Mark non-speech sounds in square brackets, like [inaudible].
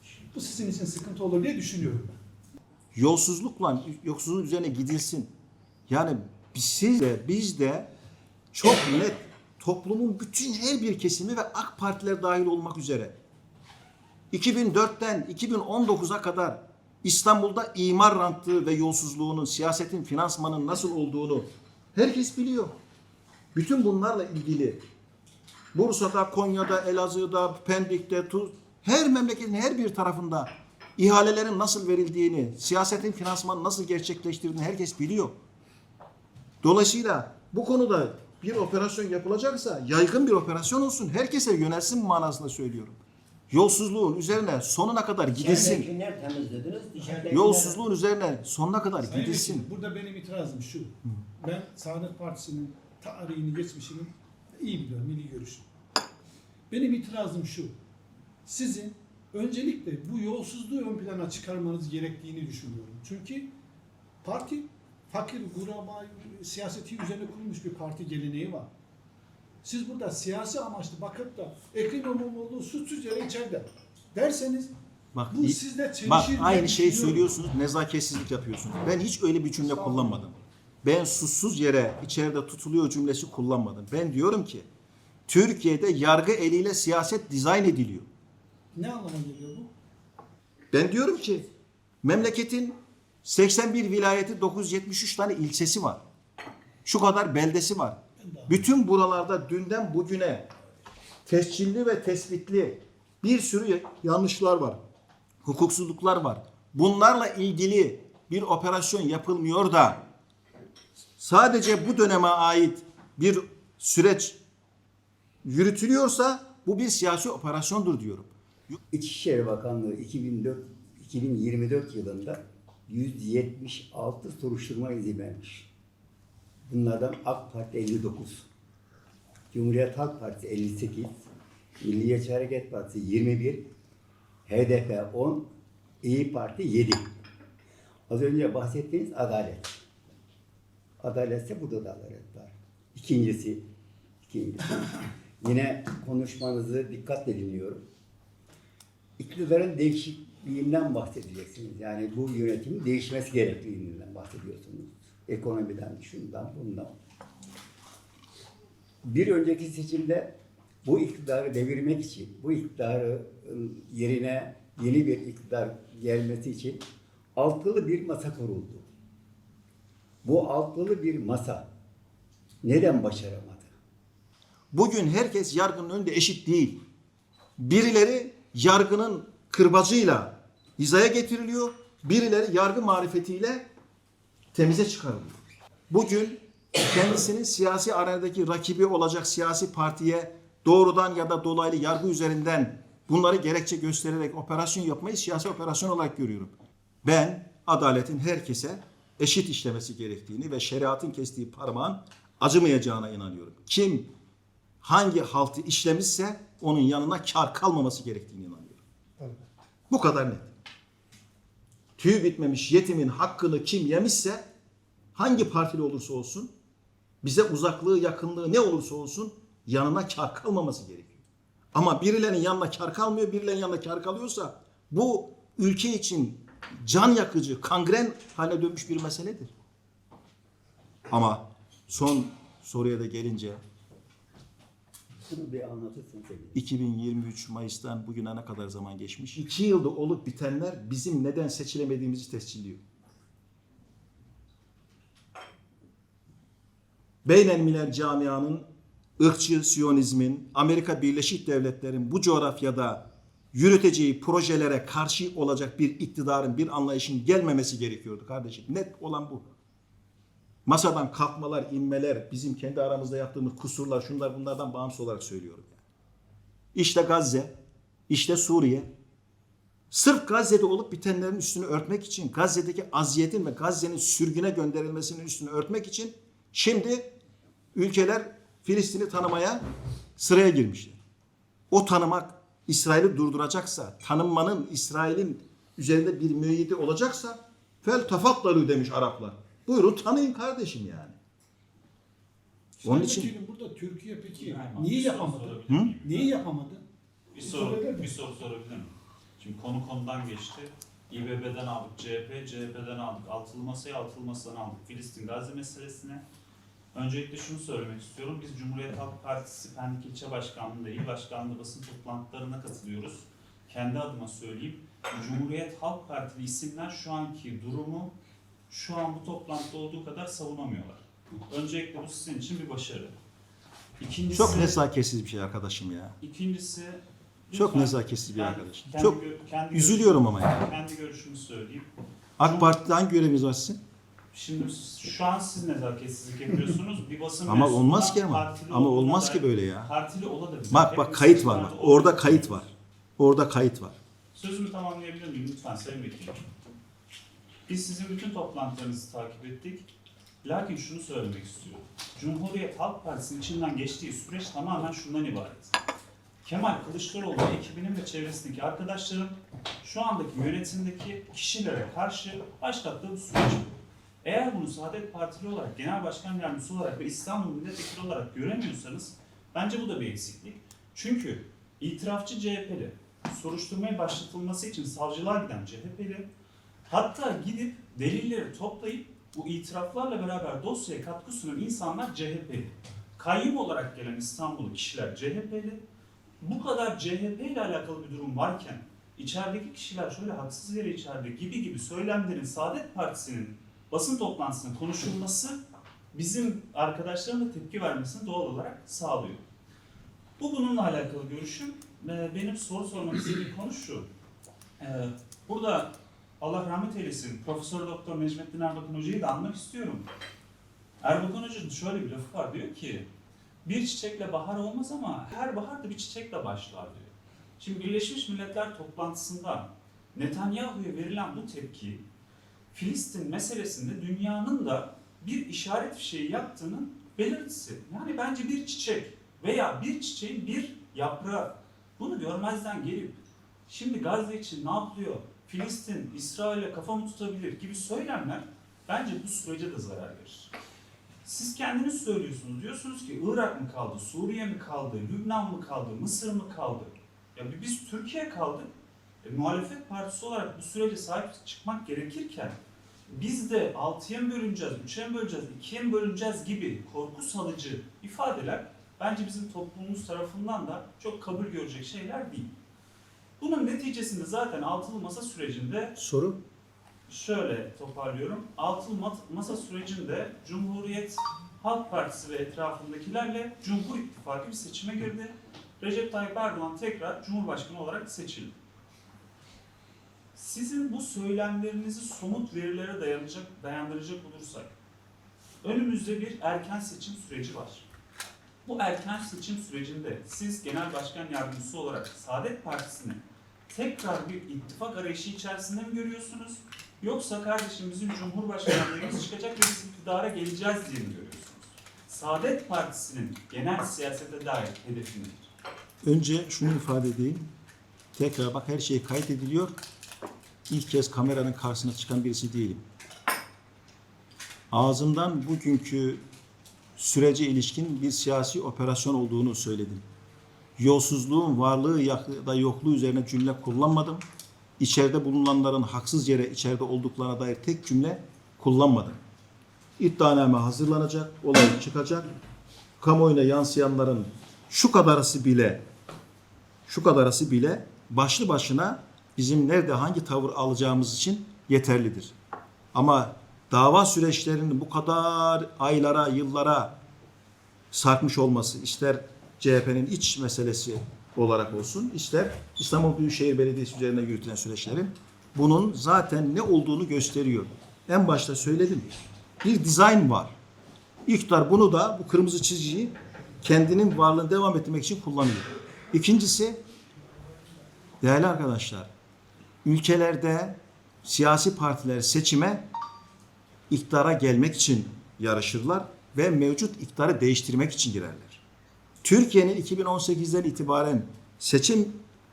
bu sizin için sıkıntı olur diye düşünüyorum. Yolsuzlukla yoksulluk üzerine gidilsin. Yani siz de biz de çok net toplumun bütün her bir kesimi ve AK Partiler dahil olmak üzere 2004'ten 2019'a kadar İstanbul'da imar rantı ve yolsuzluğunun, siyasetin, finansmanın nasıl olduğunu herkes biliyor. Bütün bunlarla ilgili Bursa'da, Konya'da, Elazığ'da, Pendik'te, Tuz, her memleketin her bir tarafında ihalelerin nasıl verildiğini, siyasetin finansmanı nasıl gerçekleştirdiğini herkes biliyor. Dolayısıyla bu konuda bir operasyon yapılacaksa yaygın bir operasyon olsun. Herkese yönelsin manasında söylüyorum. Yolsuzluğun üzerine sonuna kadar gidilsin. İçeridekiler. Dışarıdakiler Yolsuzluğun üzerine sonuna kadar Sayın gidilsin. Vekilim, burada benim itirazım şu. Ben Saadet Partisi'nin tarihini, geçmişini iyi biliyorum, milli görüşüm. Benim itirazım şu. Sizin öncelikle bu yolsuzluğu ön plana çıkarmanız gerektiğini düşünüyorum. Çünkü parti fakir, guraba, siyaseti üzerine kurulmuş bir parti geleneği var. Siz burada siyasi amaçlı bakıp da Ekrem İmamoğlu suçsuz yere içeride derseniz Bak, bu çelişir bak aynı şeyi söylüyorsunuz, nezaketsizlik yapıyorsunuz. Ben hiç öyle bir cümle kullanmadım. Ben suçsuz yere içeride tutuluyor cümlesi kullanmadım. Ben diyorum ki Türkiye'de yargı eliyle siyaset dizayn ediliyor. Ne anlama geliyor bu? Ben diyorum ki memleketin 81 vilayeti 973 tane ilçesi var. Şu kadar beldesi var. Bütün buralarda dünden bugüne tescilli ve tespitli bir sürü yanlışlar var. Hukuksuzluklar var. Bunlarla ilgili bir operasyon yapılmıyor da sadece bu döneme ait bir süreç yürütülüyorsa bu bir siyasi operasyondur diyorum. İçişleri Bakanlığı 2004 2024 yılında 176 soruşturma izni vermiş. Bunlardan AK Parti 59, Cumhuriyet Halk Partisi 58, Milliyetçi Hareket Partisi 21, HDP 10, İyi Parti 7. Az önce bahsettiğiniz adalet. Adaletse burada da adalet var. İkincisi, ikincisi. [laughs] Yine konuşmanızı dikkatle dinliyorum iktidarın değişikliğinden bahsedeceksiniz. Yani bu yönetimin değişmesi gerektiğinden bahsediyorsunuz. Ekonomiden, şundan, bundan. Bir önceki seçimde bu iktidarı devirmek için, bu iktidarı yerine yeni bir iktidar gelmesi için altılı bir masa kuruldu. Bu altılı bir masa neden başaramadı? Bugün herkes yargının önünde eşit değil. Birileri yargının kırbacıyla hizaya getiriliyor, birileri yargı marifetiyle temize çıkarılıyor. Bugün kendisinin siyasi arenadaki rakibi olacak siyasi partiye doğrudan ya da dolaylı yargı üzerinden bunları gerekçe göstererek operasyon yapmayı siyasi operasyon olarak görüyorum. Ben adaletin herkese eşit işlemesi gerektiğini ve şeriatın kestiği parmağın acımayacağına inanıyorum. Kim hangi haltı işlemişse onun yanına kar kalmaması gerektiğini inanıyorum. Bu kadar net. Tüy bitmemiş yetimin hakkını kim yemişse hangi partili olursa olsun bize uzaklığı yakınlığı ne olursa olsun yanına kar kalmaması gerekiyor. Ama birilerinin yanına kar kalmıyor, birilerinin yanına kar kalıyorsa bu ülke için can yakıcı, kangren haline dönmüş bir meseledir. Ama son soruya da gelince Bunu bir anlatırsın sevgili. 2023 Mayıs'tan bugüne ne kadar zaman geçmiş? İki yılda olup bitenler bizim neden seçilemediğimizi tescilliyor. Beynelmiler camianın ırkçı Siyonizmin, Amerika Birleşik Devletleri'nin bu coğrafyada yürüteceği projelere karşı olacak bir iktidarın, bir anlayışın gelmemesi gerekiyordu kardeşim. Net olan bu. Masadan kalkmalar, inmeler, bizim kendi aramızda yaptığımız kusurlar, şunlar bunlardan bağımsız olarak söylüyorum. Yani. İşte Gazze, işte Suriye. Sırf Gazze'de olup bitenlerin üstünü örtmek için, Gazze'deki aziyetin ve Gazze'nin sürgüne gönderilmesinin üstünü örtmek için şimdi ülkeler Filistin'i tanımaya sıraya girmişler. O tanımak İsrail'i durduracaksa, tanınmanın İsrail'in üzerinde bir müeyyidi olacaksa fel tafakkalu demiş Araplar. Buyurun tanıyın kardeşim yani. Onun Sayın için- Vekilim, burada Türkiye peki abi, niye bir soru yapamadı? sorabilir Hı? miyim? Niye yapamadı? Bir soru, bir soru sorabilir miyim? Şimdi konu konudan geçti. İBB'den aldık CHP, CHP'den aldık altılı masayı, altılı masadan aldık Filistin Gazze meselesine. Öncelikle şunu söylemek istiyorum. Biz Cumhuriyet Halk Partisi Pendik İlçe Başkanlığı'nda, il başkanlığı basın toplantılarına katılıyoruz. Kendi adıma söyleyeyim. Cumhuriyet Halk Partili isimler şu anki durumu şu an bu toplantıda olduğu kadar savunamıyorlar. Öncelikle bu sizin için bir başarı. İkincisi, Çok nezaketsiz bir şey arkadaşım ya. İkincisi Çok lütfen nezaketsiz bir kendi- arkadaş. kendi Çok gö- kendi üzülüyorum ama görüşümü- ya. Kendi görüşümü söyleyeyim. AK Parti'de hangi göreviniz var sizin? Şimdi şu an siz nezaketsizlik yapıyorsunuz. Bir basın Ama olmaz ki ama. partili Ama olduğuna olmaz dair- ki böyle ya. Partili olabilir. Bak bak kayıt var bak. Orada kayıt var. Orada kayıt var. Sözümü tamamlayabilir miyim lütfen Sayın Vekilim? Biz sizin bütün toplantılarınızı takip ettik. Lakin şunu söylemek istiyorum. Cumhuriyet Halk Partisi'nin içinden geçtiği süreç tamamen şundan ibaret. Kemal Kılıçdaroğlu ekibinin ve çevresindeki arkadaşların şu andaki yönetimdeki kişilere karşı başlattığı bu süreç. Eğer bunu Saadet Partili olarak, Genel Başkan Yardımcısı olarak ve İstanbul Milletvekili olarak göremiyorsanız bence bu da bir eksiklik. Çünkü itirafçı CHP'li, soruşturmaya başlatılması için savcılığa giden CHP'li, hatta gidip delilleri toplayıp bu itiraflarla beraber dosyaya katkı sunan insanlar CHP'li. Kayyum olarak gelen İstanbul'u kişiler CHP'li. Bu kadar CHP ile alakalı bir durum varken içerideki kişiler şöyle haksız yere içeride gibi gibi söylemlerin Saadet Partisi'nin basın toplantısında konuşulması bizim arkadaşların da tepki vermesini doğal olarak sağlıyor. Bu bununla alakalı görüşüm. Ee, Benim soru sormak istediğim konu şu. Ee, Burada Allah rahmet eylesin Profesör Doktor Necmettin Erbakan Hoca'yı da anmak istiyorum. Erbakan Hoca'nın şöyle bir lafı var diyor ki bir çiçekle bahar olmaz ama her bahar da bir çiçekle başlar diyor. Şimdi Birleşmiş Milletler toplantısında Netanyahu'ya verilen bu tepki Filistin meselesinde dünyanın da bir işaret fişeği yaptığının belirtisi. Yani bence bir çiçek veya bir çiçeğin bir yaprağı bunu görmezden gelip şimdi Gazze için ne yapılıyor? Filistin, İsrail'e kafa mı tutabilir gibi söylemler bence bu sürece de zarar verir. Siz kendiniz söylüyorsunuz. Diyorsunuz ki Irak mı kaldı, Suriye mi kaldı, Lübnan mı kaldı, Mısır mı kaldı? Ya biz Türkiye kaldık. E, muhalefet partisi olarak bu sürece sahip çıkmak gerekirken biz de 6'ya mı bölüneceğiz, 3'e mi bölüneceğiz, 2'ye mi bölüneceğiz gibi korku salıcı ifadeler bence bizim toplumumuz tarafından da çok kabul görecek şeyler değil. Bunun neticesinde zaten altılı masa sürecinde Soru? şöyle toparlıyorum. Altılı ma- masa sürecinde Cumhuriyet Halk Partisi ve etrafındakilerle Cumhur İttifakı bir seçime girdi. Recep Tayyip Erdoğan tekrar Cumhurbaşkanı olarak seçildi. Sizin bu söylemlerinizi somut verilere dayanacak, dayandıracak olursak, önümüzde bir erken seçim süreci var. Bu erken seçim sürecinde siz Genel Başkan Yardımcısı olarak Saadet Partisi'ni tekrar bir ittifak arayışı içerisinde mi görüyorsunuz? Yoksa kardeşim bizim Cumhurbaşkanlığımız çıkacak ve biz iktidara geleceğiz diye mi görüyorsunuz? Saadet Partisi'nin genel siyasete dair hedefi nedir? Önce şunu ifade edeyim. Tekrar bak her şey kaydediliyor. İlk kez kameranın karşısına çıkan birisi değilim. Ağzımdan bugünkü sürece ilişkin bir siyasi operasyon olduğunu söyledim. Yolsuzluğun varlığı ya da yokluğu üzerine cümle kullanmadım. İçeride bulunanların haksız yere içeride olduklarına dair tek cümle kullanmadım. İddianame hazırlanacak, olay çıkacak. Kamuoyuna yansıyanların şu kadarısı bile şu kadarısı bile başlı başına bizim nerede hangi tavır alacağımız için yeterlidir. Ama dava süreçlerinin bu kadar aylara, yıllara sarkmış olması ister CHP'nin iç meselesi olarak olsun, ister İstanbul Büyükşehir Belediyesi üzerine yürütülen süreçlerin bunun zaten ne olduğunu gösteriyor. En başta söyledim. Bir dizayn var. İktidar bunu da bu kırmızı çizgiyi kendinin varlığını devam ettirmek için kullanıyor. İkincisi değerli arkadaşlar ülkelerde siyasi partiler seçime iktidara gelmek için yarışırlar ve mevcut iktidarı değiştirmek için girerler. Türkiye'nin 2018'den itibaren seçim